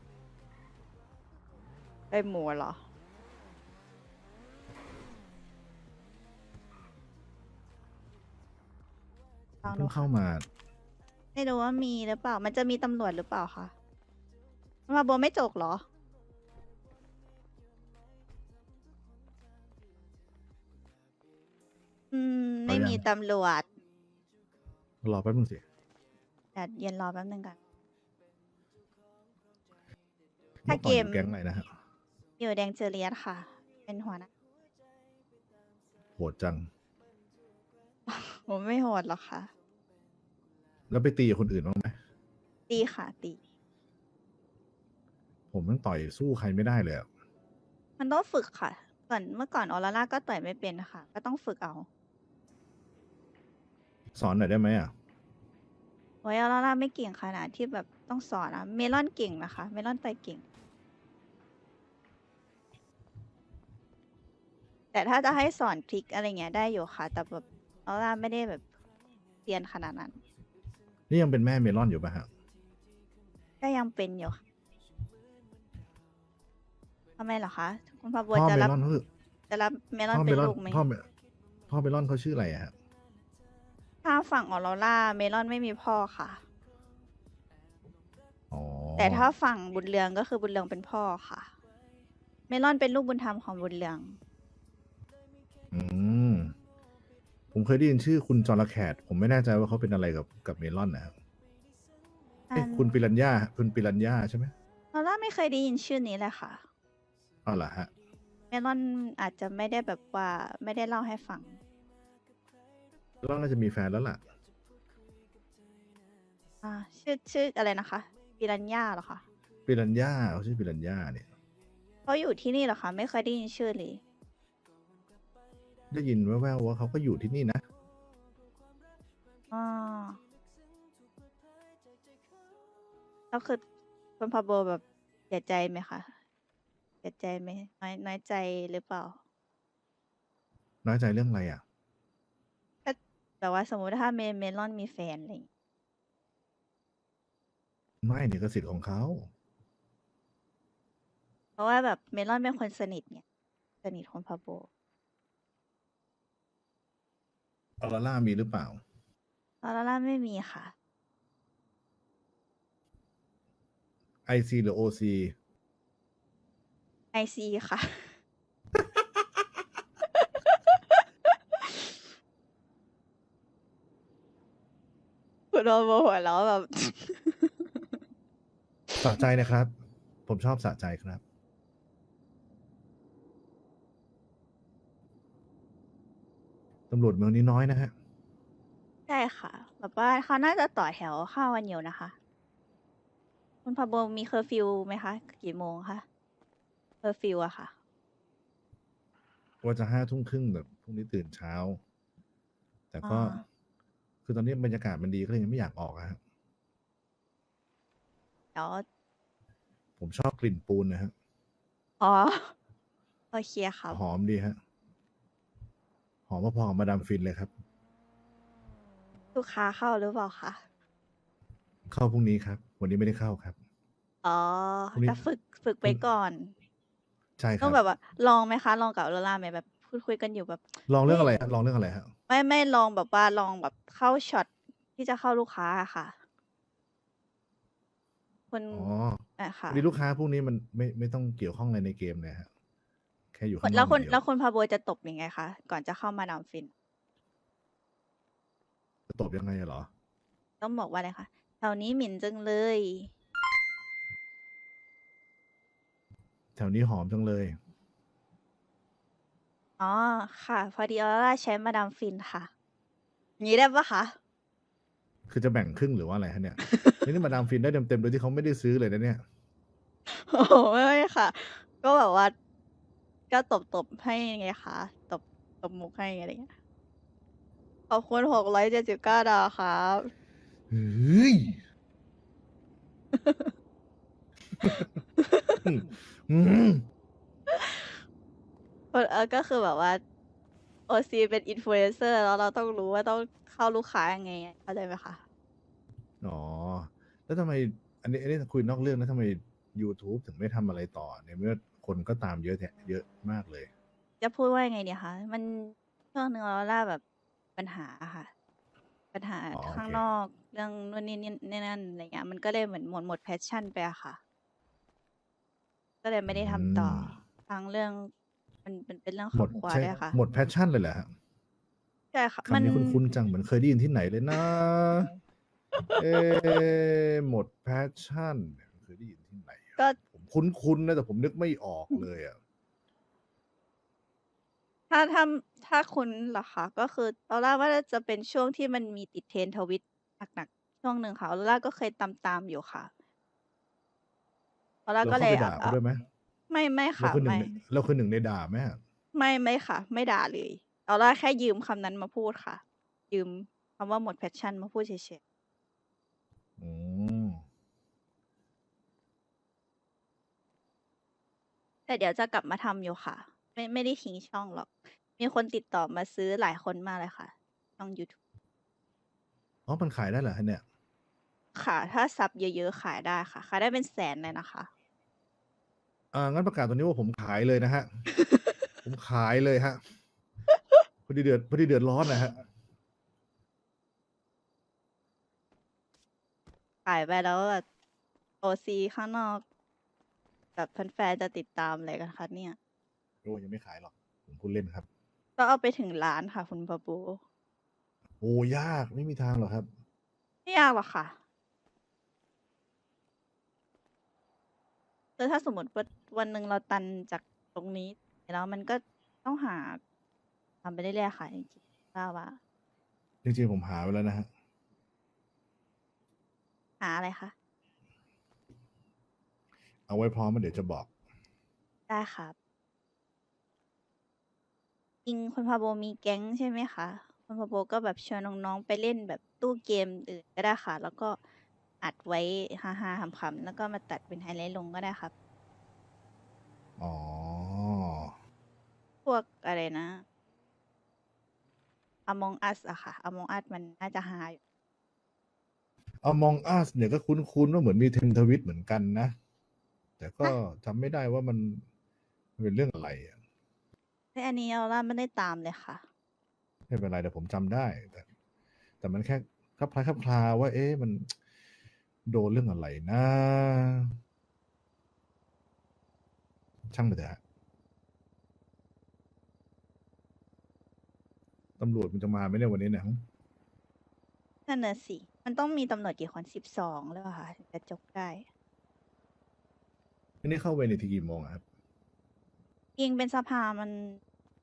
ไปหมูเหรอฟังดูเพิ่งค่ะ เข้ามา ไม่รู้ว่ามีหรือเปล่า มันจะมีตำรวจหรือเปล่าคะมาโบไม่จกเหรอ อืมไม่เอายัง มีตำรวจรอแป๊บนึงสิแต่เย็นรอแป๊บนึงกันมื่ถ้าออนเกมอยู่แก๊งอะไรนะฮะ อยู่แดงเจอเลียสค่ะ เป็นหัวหนะโหดจัง ผมไม่โหดหรอกค่ะ แล้วไปตีกับคนอื่นบ้างไหมตีค่ะตี ผมต้องต่อยสู้ใครไม่ได้เลยอะมันต้องฝึกค่ะก่อนเมื่อก่อนออร่าล่าก็ต่อยไม่เป็นค่ะ ก็ต้องฝึกเอาสอนหน่อยได้ไหมอะ โอ้ยออร่าล่าไม่เก่งขนาดที่แบบต้องสอนอะเมลอนเก่งนะคะ เมลอนต่อยเก่ง แต่ถ้าจะให้สอนทริคอะไรเงี้ยได้อยู่ค่ะ แต่แบบออร่าไม่ได้แบบเรียนขนาดนั้น นี่ยังเป็นแม่เมลอนอยู่ป่ะฮะก็ยังเป็นอยู่ค่ะทำไมเหรอคะคุณพาบัวพ่อจะเมรับลอนเขาคือจะรับเมลอนพ่อเมเป็นลอนลูกไหมพ่อเมพ่อเมลอนเขาชื่ออะไรอะฮะถ้าฝั่งออโรล่าเมลอนไม่มีพ่อค่ะ อ๋อแต่ถ้าฝั่งบุญเรืองก็คือบุญเรืองเป็นพ่อค่ะ เมลอนเป็นลูกบุญธรรมของบุญเรือง ผมเคยได้ยินชื่อคุณจอร์แคทผมไม่แน่ใจว่าเขาเป็นอะไรกับกับเมลอนนะครับเอ๊ะอันคุณปิรัญญาคุณปิรัญญาใช่ไหมออร่าไม่เคยได้ยินชื่อนี้เลยค่ะอ๋อเหรอฮะเมลอนอาจจะไม่ได้แบบว่าไม่ได้เล่าให้ฟังเมลอนน่าจะมีแฟนแล้วล่ะอ่าชื่อชื่ออะไรนะคะปิรัญญาเหรอคะปิรัญญาเขาชื่อปิรัญญาเนี่ยเขาอยู่ที่นี่เหรอคะไม่เคยได้ยินชื่อเลย ได้ยินแว่วๆว่าเขาก็อยู่ที่นี่นะ อ๋อแล้วคือคุณพาโบแบบเสียใจไหมคะเสียใจไหมน้อยน้อยใจหรือเปล่า น้อยใจเรื่องอะไรอะ แต่ว่าสมมุติถ้าเมเมลอนมีแฟนอะไรอย่างงี้ไม่เนี่ยก็สิทธิ์ของเขา เพราะว่าแบบเมลอนเป็นคนสนิทไงสนิทคนพาโบ ออร่าล่ามีหรือเปล่าลอร่าไม่มีค่ะ IC หรือ OC ไอซีค่ะ คุณโดนโมโหแล้วแบบ สะใจนะครับ ผมชอบสะใจครับ ตำรวจเมืองนี้น้อยนะฮะ ใช่ค่ะ แบบว่าเขาน่าจะต่อแถวเข้าวันอยู่นะคะ คุณพาโบมีเคอร์ฟิวไหมคะ กี่โมงคะเคอร์ฟิวอะค่ะ ว่าจะห้าทุ่มครึ่งแบบพรุ่งนี้ตื่นเช้า แต่ก็ อ่า คือตอนนี้บรรยากาศมันดีก็เลยยังไม่อยากออกอะฮะเดี๋ยวผมชอบกลิ่นปูนนะฮะ อ๋อ โอเคครับ หอมดีฮะ หอมพอๆกับมาดามฟินเลยครับ ลูกค้าเข้าหรือเปล่าคะ เข้าพรุ่งนี้ครับ วันนี้ไม่ได้เข้าครับ อ๋อพรุ่งนี้จะฝึกฝึกไปพรุ่งก่อน ใช่คต้รัอบงแบบว่า ลองไหมคะ ลองกับออโรล่าไหมแบบพูดคุยกันอยู่แบบ ลองเรื่องอะไรฮะลองเรื่องอะไรฮะไม่ไม่ลองแบบว่าลองแบบเข้าช็อตที่จะเข้าลูกค้าอะค่ะคุณอ๋ออะค่ะมีลูกค้าพวกนี้มันไม่ไม่ต้องเกี่ยวข้องอะไรในเกมเลยฮะ แค่อยู่ข้างนอกแล้วคนอย่างเดียแล้วคุณพาโบจะตบยังไงคะ ก่อนจะเข้ามาดามฟิน จะตบยังไงอะเหรอ ต้องบอกว่าอะไรคะแถวนี้หมิ่นจังเลย แถวนี้หอมจังเลย อ๋อ ค่ะ พอดีออร่าใช้มาดามฟินค่ะอย่างนี้ได้ปะคะ คือจะแบ่งครึ่งหรือว่าอะไรฮะเนี่ย นี่มาดามฟินได้เต็มๆโดยที่เขาไม่ได้ซื้อเลยนะเนี่ย โอ้โหไม่ไม่ค่ะ ก็แบบว่า ก็ตบตบให้ไงคะตบตบมุกให้อะไรเงี้ยขอบคุณหกร้อยเจ็ดสิบเก้าดาวครับ เฮ้ยอืมเออเออก็คือแบบว่าโอซีเป็นอินฟลูเอนเซอร์แล้วเราต้องรู้ว่าต้องเข้าลูกค้ายังไงเข้าใจไหมคะ อ๋อ แล้วทำไม อันนี้อันนี้คุยนอกเรื่องนะทำไม YouTube ถึงไม่ทำอะไรต่อในเมื่อ คนก็ตามเยอะแยะเยอะมากเลย จะพูดว่ายังไงเนี่ยคะ มันช่วงหนึ่งเราล่าแบบปัญหาอะค่ะ ปัญหาอ๋อโอเคข้างนอกเรื่องนู่นนี่นี่นี่นั่นอะไรเงี้ยมันก็เลยเหมือนหมดหมดแพชชั่นไปอะค่ะ ก็เลยไม่ได้ทำต่ออทั้งเรื่อง มันเป็นเป็นเรื่องคหรมอบดครัวใช่ด้วยค่ะหมดแพชชั่นเลยเหรอฮะใช่ค่ะคำนี้คุ้นๆจังเหมือนเคยได้ยินที่ไหนเลยนะ เอ๊ะหมดแพชชั่นเคยได้ยินที่ไหนอะก็ผม คุ้นๆนะแต่ผมนึกไม่ออกเลยอะ ถ้าถ้าถ้าคุณเหรอคะก็คือตอนแรกว่าจะเป็นช่วงที่มันมีติดเทรนด์ทวิตหนักๆช่วงหนึ่งค่ะตอนแรกก็เคยตามตามๆอยู่ค่ะตอนแรเรากก็เข้าเลยไปด่าเขาด้วยไหมไม่ไม่เราค่ะคือหนึ่งไม่ ในเราคือหนึ่งในด่าไหมฮะไม่ไม่ค่ะ ไม่ด่าเลยตอนแรกแค่ยืมคำนั้นมาพูดค่ะ ยืมคำว่าหมดแพชชั่นมาพูดเฉยอืม แต่เดี๋ยวจะกลับมาทำอยู่ค่ะ ไม่ไม่ได้ทิ้งช่องหรอก มีคนติดต่อมาซื้อหลายคนมากเลยค่ะ ช่อง YouTube อ๋อ มันขายได้เหรอฮะเนี่ย ค่ะ ถ้าซับเยอะๆ ขายได้ค่ะ ขายได้เป็นแสนเลยนะคะ อ่า งั้นประกาศตอนนี้ว่าผมขายเลยนะฮะ ผมขายเลยฮะ พอดีเดือดพอดีเดือดร้อนนะฮะ ขายไปแล้วแบบโอซีข้างนอก แบบแฟนๆจะติดตามอะไรกันคะเนี่ยโอ้ยังไม่ขายหรอก ผมพูดเล่นครับ ก็เอาไปถึงร้านค่ะ คุณปะปูโอ้ยากไม่มีทางหรอกครับ ไม่ยากหรอกค่ะ แต่ถ้าสมมติว่าวันหนึ่งเราตันจากตรงนี้แล้วมันก็ต้องหาทำไปเรื่อยๆค่ะจริงๆว่าว่าจริงๆผมหาไว้แล้วนะฮะ หาอะไรคะ เอาไว้พร้อมมันเดี๋ยวจะบอก ได้ครับจริงคุณพาโบมีแก๊งใช่ไหมคะคุณพาโบก็แบบชวนน้องๆไปเล่นแบบตู้เกมอื่นก็ได้ค่ะ แล้วก็อัดไว้ฮาๆขำๆแล้วก็มาตัดเป็นไฮไลท์ลงก็ได้ครับ อ๋อ พวกอะไรนะ Among Us อะค่ะ Among Us มันน่าจะหาอยู่ Among Us เนี่ยก็คุ้นๆว่าเหมือนมีเทมทวิตเหมือนกันนะ แต่ก็จำไม่ได้ว่ามันมันเป็นเรื่องอะไรอะแต่อันนี้เราไม่ได้ตามเลยค่ะ ไม่เป็นไรแต่ผมจำได้ แต่แต่มันแค่คลับคล้ายคลับคลาว่า เอ๊ะมันโดนเรื่องอะไรนะ ช่างไปเถอะฮะตำรวจมันจะมาไหมเนี่ยวันนี้เนี่ย นั่นน่ะสิ มันต้องมีตำรวจกี่คนสิบสองหรือเปล่าคะถึงจะจบได้ อันนี้เข้าเวรในทีกี่โมงอะครับ ยิงเป็นสภามัน